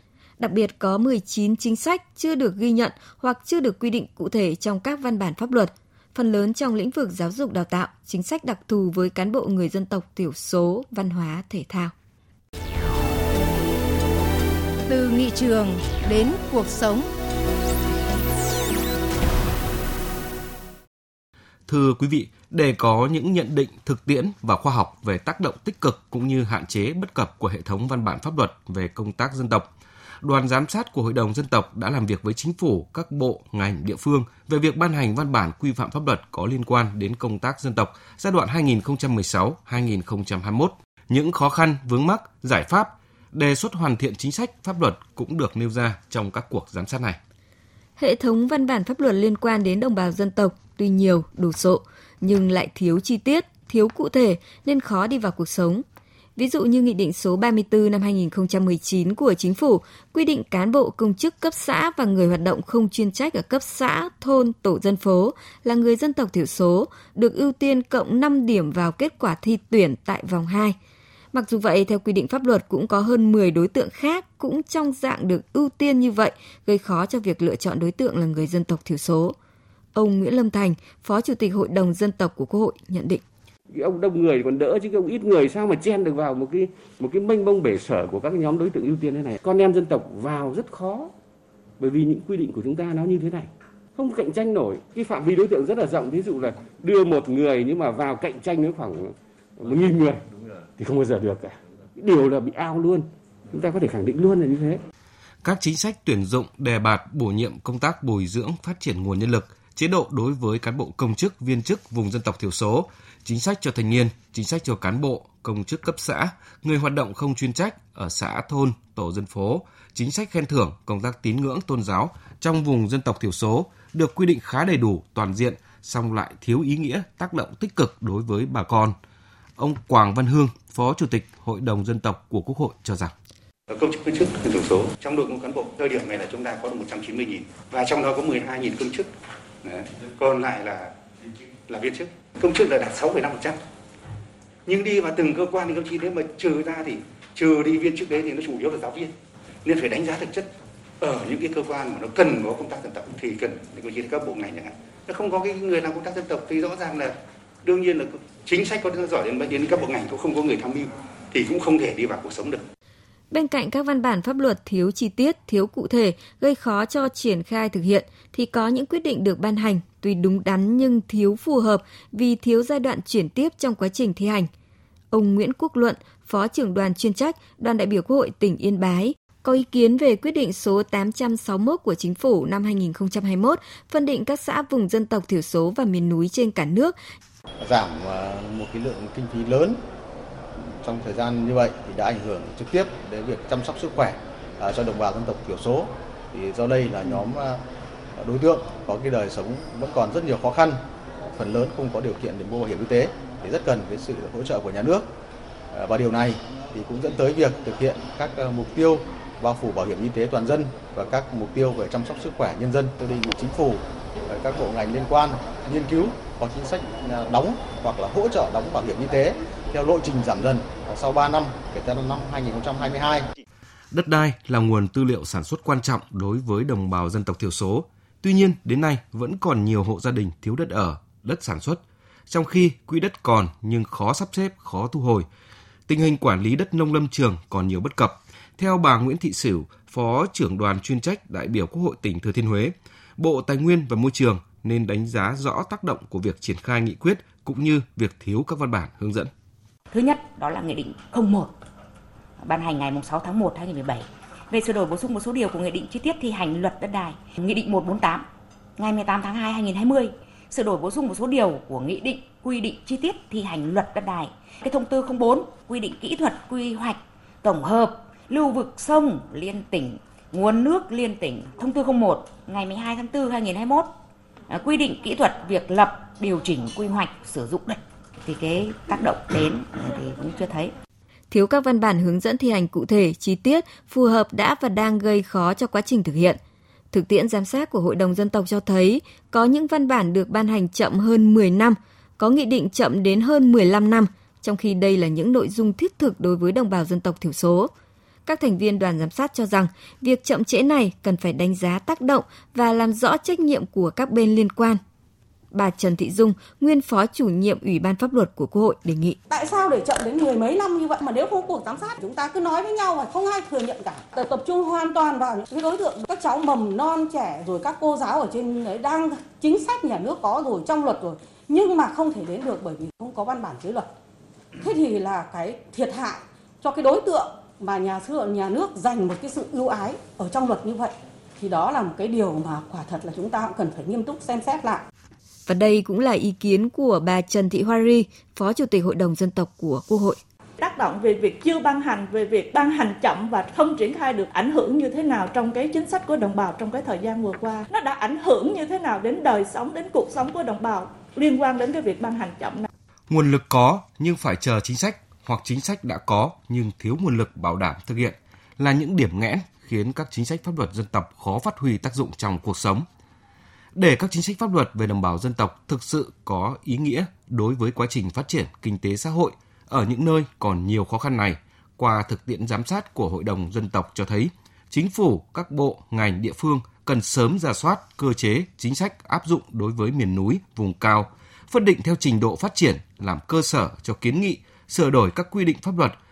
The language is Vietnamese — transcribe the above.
Đặc biệt có 19 chính sách chưa được ghi nhận hoặc chưa được quy định cụ thể trong các văn bản pháp luật, phần lớn trong lĩnh vực giáo dục đào tạo, chính sách đặc thù với cán bộ người dân tộc thiểu số, văn hóa, thể thao. Nghị trường đến cuộc sống. Thưa quý vị, để có những nhận định thực tiễn và khoa học về tác động tích cực cũng như hạn chế bất cập của hệ thống văn bản pháp luật về công tác dân tộc, đoàn giám sát của Hội đồng Dân tộc đã làm việc với chính phủ, các bộ, ngành, địa phương về việc ban hành văn bản quy phạm pháp luật có liên quan đến công tác dân tộc giai đoạn 2016-2021. Những khó khăn, vướng mắc, giải pháp, đề xuất hoàn thiện chính sách pháp luật cũng được nêu ra trong các cuộc giám sát này. Hệ thống văn bản pháp luật liên quan đến đồng bào dân tộc tuy nhiều, đồ sộ, nhưng lại thiếu chi tiết, thiếu cụ thể nên khó đi vào cuộc sống. Ví dụ như Nghị định số 34 năm 2019 của Chính phủ quy định cán bộ công chức cấp xã và người hoạt động không chuyên trách ở cấp xã, thôn, tổ dân phố là người dân tộc thiểu số được ưu tiên cộng 5 điểm vào kết quả thi tuyển tại vòng 2. Mặc dù vậy, theo quy định pháp luật cũng có hơn 10 đối tượng khác cũng trong dạng được ưu tiên như vậy, gây khó cho việc lựa chọn đối tượng là người dân tộc thiểu số. Ông Nguyễn Lâm Thành, Phó Chủ tịch Hội đồng Dân tộc của Quốc hội nhận định. Ông đông người còn đỡ chứ ông ít người sao mà chen được vào một cái một cái mênh mông bể sở của các nhóm đối tượng ưu tiên thế này? Con em dân tộc vào rất khó bởi vì những quy định của chúng ta nó như thế này. Không cạnh tranh nổi. Cái phạm vi đối tượng rất là rộng ví dụ là đưa một người nhưng mà vào cạnh tranh với khoảng một nghìn người thì không bao giờ được cả. Điều là bị ao luôn. Chúng ta có thể khẳng định luôn là như thế. Các chính sách tuyển dụng đề bạt bổ nhiệm công tác bồi dưỡng phát triển nguồn nhân lực chế độ đối với cán bộ công chức viên chức vùng dân tộc thiểu số chính sách cho thanh niên, chính sách cho cán bộ, công chức cấp xã, người hoạt động không chuyên trách ở xã thôn, tổ dân phố, chính sách khen thưởng, công tác tín ngưỡng tôn giáo trong vùng dân tộc thiểu số được quy định khá đầy đủ, toàn diện, song lại thiếu ý nghĩa tác động tích cực đối với bà con. Ông Quảng Văn Hương, Phó Chủ tịch Hội đồng Dân tộc của Quốc hội cho rằng. Công chức viên chức dân tộc số trong đội ngũ cán bộ thời điểm này là chúng ta có được 190 000 và trong đó có 12 000 công chức. Đấy. còn lại là là viên chức. Công chức là đạt 6,5% nhưng đi vào từng cơ quan thì công chí nếu mà trừ ra thì trừ đi viên chức đấy thì nó chủ yếu là giáo viên. Nên phải đánh giá thực chất. Ở những cái cơ quan mà nó cần có công tác dân tộc thì cần thì công chí các bộ ngành chẳng hạn. Nó không có cái người làm công tác dân tộc thì rõ ràng là đương nhiên là chính sách có giỏi đến đến các bộ ngành cũng không có người tham mưu thì cũng không thể đi vào cuộc sống được Bên cạnh các văn bản pháp luật thiếu chi tiết, thiếu cụ thể, gây khó cho triển khai thực hiện, thì có những quyết định được ban hành tuy đúng đắn nhưng thiếu phù hợp vì thiếu giai đoạn chuyển tiếp trong quá trình thi hành. Ông Nguyễn Quốc Luận, Phó trưởng đoàn chuyên trách, đoàn đại biểu Quốc hội tỉnh Yên Bái, có ý kiến về quyết định số 861 của Chính phủ năm 2021 phân định các xã vùng dân tộc thiểu số và miền núi trên cả nước. Giảm ờ, một cái lượng kinh phí lớn trong thời gian như vậy thì đã ảnh hưởng trực tiếp đến việc chăm sóc sức khỏe ờ, cho đồng bào dân tộc thiểu số. Thì do đây là nhóm ờ, đối tượng có cái đời sống vẫn còn rất nhiều khó khăn, phần lớn không có điều kiện để mua bảo hiểm y tế thì rất cần cái sự hỗ trợ của nhà nước. Và điều này thì cũng dẫn tới việc thực hiện các mục tiêu bao phủ bảo hiểm y tế toàn dân và các mục tiêu về chăm sóc sức khỏe nhân dân. theo đề nghị chính phủ các bộ ngành liên quan nghiên cứu có chính sách à, đóng hoặc là hỗ trợ đóng bảo hiểm y tế theo lộ trình giảm dần sau 3 năm kể từ năm 2022. Đất đai là nguồn tư liệu sản xuất quan trọng đối với đồng bào dân tộc thiểu số. Tuy nhiên, đến nay vẫn còn nhiều hộ gia đình thiếu đất ở, đất sản xuất, trong khi quỹ đất còn nhưng khó sắp xếp, khó thu hồi. Tình hình quản lý đất nông lâm trường còn nhiều bất cập. Theo bà Nguyễn Thị Sửu, Phó trưởng đoàn chuyên trách đại biểu Quốc hội tỉnh Thừa Thiên Huế, Bộ Tài nguyên và Môi trường nên đánh giá rõ tác động của việc triển khai nghị quyết cũng như việc thiếu các văn bản hướng dẫn. Thứ nhất đó là Nghị định 01 ban hành ngày 6 tháng 1 2017 về sửa đổi bổ sung một số điều của Nghị định chi tiết thi hành luật đất đai. Nghị định 148 ngày 18 tháng 2 2020 sửa đổi bổ sung một số điều của Nghị định quy định chi tiết thi hành luật đất đai. Cái thông tư 04 quy định kỹ thuật quy hoạch tổng hợp lưu vực sông liên tỉnh, nguồn nước liên tỉnh. Thông tư 01 ngày 12 tháng 4 2021 à, quy định kỹ thuật việc lập, điều chỉnh quy hoạch sử dụng đất thì cái tác động đến thì cũng chưa thấy thiếu các văn bản hướng dẫn thi hành cụ thể, chi tiết, phù hợp đã và đang gây khó cho quá trình thực hiện. Thực tiễn giám sát của Hội đồng Dân tộc cho thấy có những văn bản được ban hành chậm hơn 10 năm, có nghị định chậm đến hơn 15 năm, trong khi đây là những nội dung thiết thực đối với đồng bào dân tộc thiểu số. Các thành viên đoàn giám sát cho rằng việc chậm trễ này cần phải đánh giá tác động và làm rõ trách nhiệm của các bên liên quan bà Trần Thị Dung, nguyên phó chủ nhiệm Ủy ban pháp luật của Quốc hội đề nghị. Tại sao để chậm đến mười mấy năm như vậy mà nếu không cuộc giám sát chúng ta cứ nói với nhau mà không ai thừa nhận cả. Để tập trung hoàn toàn vào những đối tượng các cháu mầm non trẻ rồi các cô giáo ở trên đấy đang chính sách nhà nước có rồi trong luật rồi nhưng mà không thể đến được bởi vì không có văn bản dưới luật. Thế thì là cái thiệt hại cho cái đối tượng mà nhà sư nhà nước dành một cái sự ưu ái ở trong luật như vậy thì đó là một cái điều mà quả thật là chúng ta cũng cần phải nghiêm túc xem xét lại. Và đây cũng là ý kiến của bà Trần Thị Hoa Ri, Phó Chủ tịch Hội đồng Dân tộc của Quốc hội tác động về việc chưa ban hành, về việc ban hành chậm và không triển khai được ảnh hưởng như thế nào trong cái chính sách của đồng bào trong cái thời gian vừa qua. Nó đã ảnh hưởng như thế nào đến đời sống, đến cuộc sống của đồng bào liên quan đến cái việc ban hành chậm này. Nguồn lực có nhưng phải chờ chính sách hoặc chính sách đã có nhưng thiếu nguồn lực bảo đảm thực hiện là những điểm nghẽn khiến các chính sách pháp luật dân tộc khó phát huy tác dụng trong cuộc sống. Để các chính sách pháp luật về đồng bào dân tộc thực sự có ý nghĩa đối với quá trình phát triển kinh tế xã hội ở những nơi còn nhiều khó khăn này, qua thực tiễn giám sát của Hội đồng Dân tộc cho thấy, chính phủ, các bộ, ngành, địa phương cần sớm ra soát cơ chế, chính sách áp dụng đối với miền núi, vùng cao, phân định theo trình độ phát triển làm cơ sở cho kiến nghị sửa đổi các quy định pháp luật